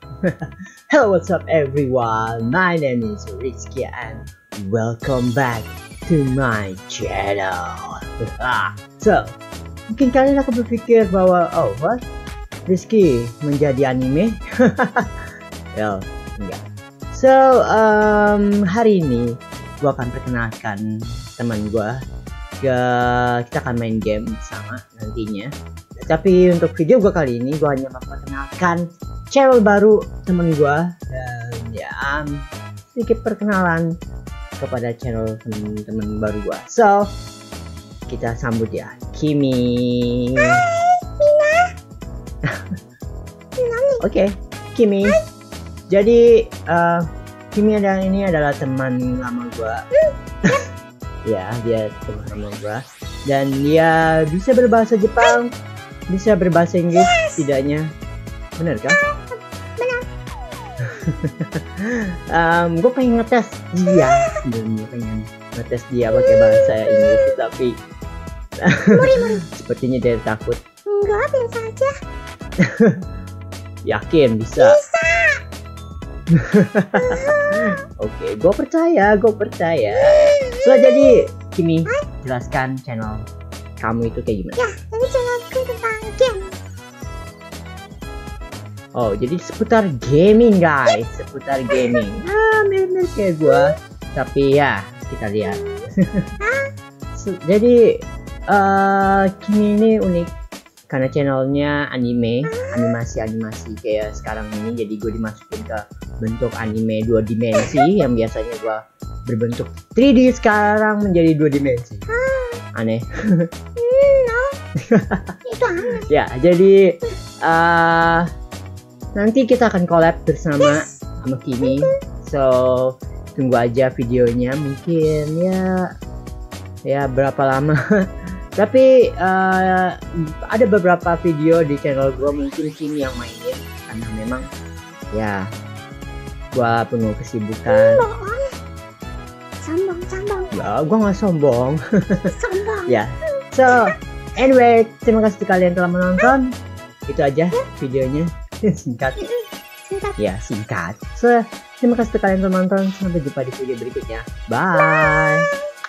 Hello, what's up everyone? My name is Rizky and welcome back to my channel. so, mungkin kalian akan berpikir bahwa oh what? Rizky menjadi anime? well, enggak. So, um, hari ini gue akan perkenalkan teman gue ke kita akan main game sama nantinya tapi untuk video gue kali ini gue hanya memperkenalkan channel baru temen gue dan ya um, sedikit perkenalan kepada channel temen-temen baru gue so kita sambut ya Kimi. Oke okay, Kimi. Hai. jadi uh, Kimi ada ini adalah teman lama gue ya. Dia teman lama gue dan dia bisa berbahasa Jepang bisa berbahasa Inggris yes. tidaknya. Benar kan um, gue pengen ngetes dia. Sebenarnya pengen. Ngetes dia pakai bahasa Inggris tapi muri, muri. sepertinya dia takut. Enggak biasa aja yakin bisa? Bisa. Oke, gue percaya, gue percaya. So jadi, Kimi, jelaskan channel kamu itu kayak gimana? Ya, Oh, jadi seputar gaming guys, seputar gaming. Ah, mirip-mirip kayak gue. Tapi ya, kita lihat. jadi, uh, Kimi ini unik karena channelnya anime animasi-animasi kayak sekarang ini jadi gue dimasukin ke bentuk anime dua dimensi yang biasanya gue berbentuk 3D sekarang menjadi dua dimensi aneh hmm, itu aneh ya jadi uh, nanti kita akan collab bersama yes. sama Kimi. So tunggu aja videonya. Mungkin ya ya berapa lama. Tapi uh, ada beberapa video di channel gue mungkin sini yang mainin. Karena memang ya gue penuh kesibukan. Sombong sombong ya gue nggak sombong. Sombong ya. So anyway terima kasih kalian telah menonton. Itu aja videonya singkat. Singkat. Ya singkat. So terima kasih kalian telah menonton sampai jumpa di video berikutnya. Bye, bye.